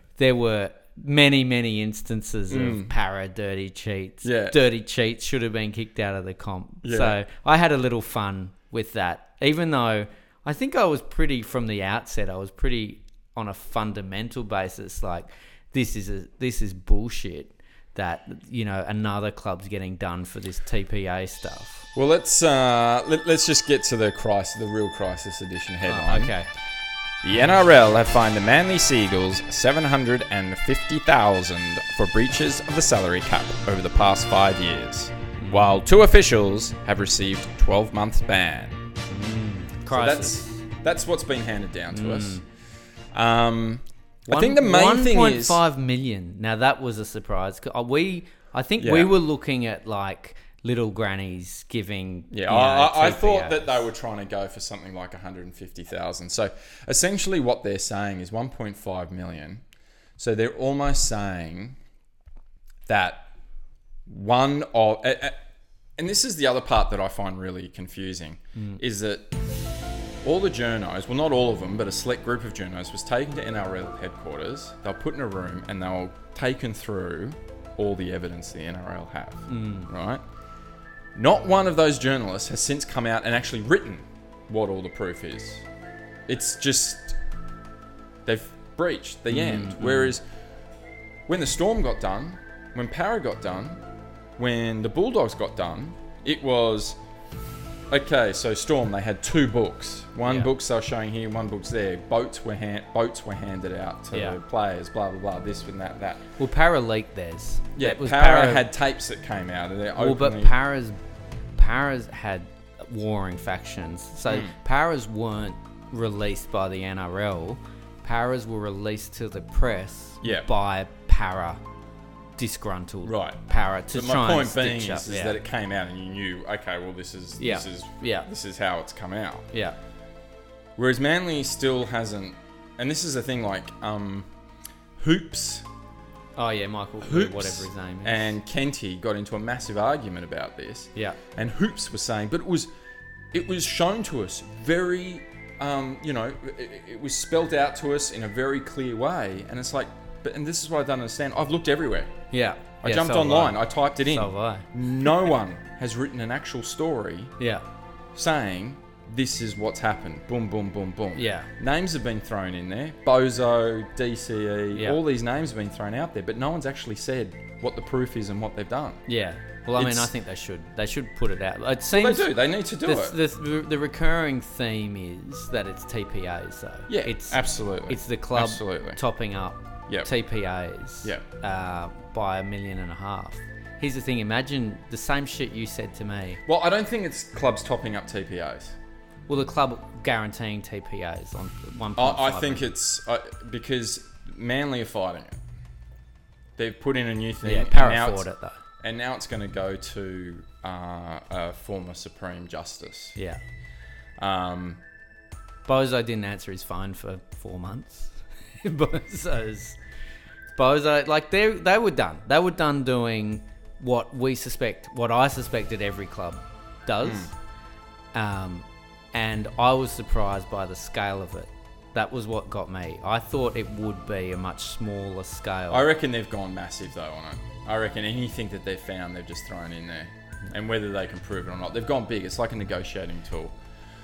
there were many, many instances of para dirty cheats. Yeah. Dirty cheats should have been kicked out of the comp. Yeah. So I had a little fun with that, even though I think I was pretty from the outset. I was pretty on a fundamental basis, like this is a this is bullshit. That you know another club's getting done for this TPA stuff. Well, let's uh, let, us just get to the crisis, the real crisis edition headline. Oh, Okay. The NRL have fined the Manly Seagulls 750,000 for breaches of the salary cap over the past 5 years, while two officials have received 12 months ban. So Crisis. that's that's what's been handed down to us. Um I Hmm. One- think the main thing is 1.5 million. Now that was a surprise. 'Cause, uh, We, I think Yeah. we were looking at like little grannies giving. Yeah, you I, know, I, I thought TPAs. that they were trying to go for something like 150,000. So essentially, what they're saying is 1.5 million. So they're almost saying that one of, a- a- and this is the other part that I find really confusing, Mm. is that all the journos, well, not all of them, but a select group of journos was taken to NRL headquarters. They were put in a room and they were taken through all the evidence the NRL have, Mm. right? Not one of those journalists has since come out and actually written what all the proof is. It's just they've breached the Mm, end. Whereas when the Storm got done, when Para got done, when the Bulldogs got done, it was okay. So Storm, they had two books. One Yeah. book's they're showing here, one book's there. Boats were hand, boats were handed out to Yeah. the players. Blah blah blah. This and that that. Well, Para leaked theirs. Yeah, That was Para, had tapes that came out of their. Well, but openly- Para's Para's had warring factions. So Hmm. Paras weren't released by the NRL. Paras were released to the press Yeah. by Para disgruntled Right. Para to But try my and point stitch being is, up. is yeah. that it came out and you knew, okay, well this is Yeah. this is Yeah. this is how it's come out. yeah. Whereas Manly still hasn't, and this is the thing like um, Hoops, Oh yeah, Michael, Hoops, whatever his name is. and Kenty got into a massive argument about this. yeah, and Hoops was saying, but it was it was shown to us very, um, you know, it, it was spelt out to us in a very clear way, and it's like, but and this is what I don't understand. I've looked everywhere. yeah. I Yeah, jumped so have online. I typed it in. So have I. No one has written an actual story Yeah, saying this is what's happened. Boom, boom, boom, boom. Yeah. Names have been thrown in there. Bozo, DCE, Yeah. all these names have been thrown out there, but no one's actually said what the proof is and what they've done. yeah. Well, I mean, It's- I think they should. They should put it out. It seems They do. They need to do the, it. The, the recurring theme is that it's TPAs, though. yeah, it's absolutely. It's the club Absolutely. topping up Yep. TPAs Yep. uh, by a million and a half. Here's the thing: imagine the same shit you said to me. Well, I don't think it's clubs topping up TPAs. Well, the club guaranteeing TPAs on one. I, I think it's I, because Manly are fighting it. They've put in a new thing. yeah, and now para it's- afford it though. And now it's going to go to uh, a former Supreme Justice. Yeah, Um, Bozo didn't answer his phone for four months. Bozo's Bozo, like they they were done. They were done doing what we suspect, what I suspected every club does. Um, and I was surprised by the scale of it. That was what got me. I thought it would be a much smaller scale. I reckon they've gone massive though on it. I reckon anything that they've found, they've just thrown in there, and whether they can prove it or not, they've gone big. It's like a negotiating tool.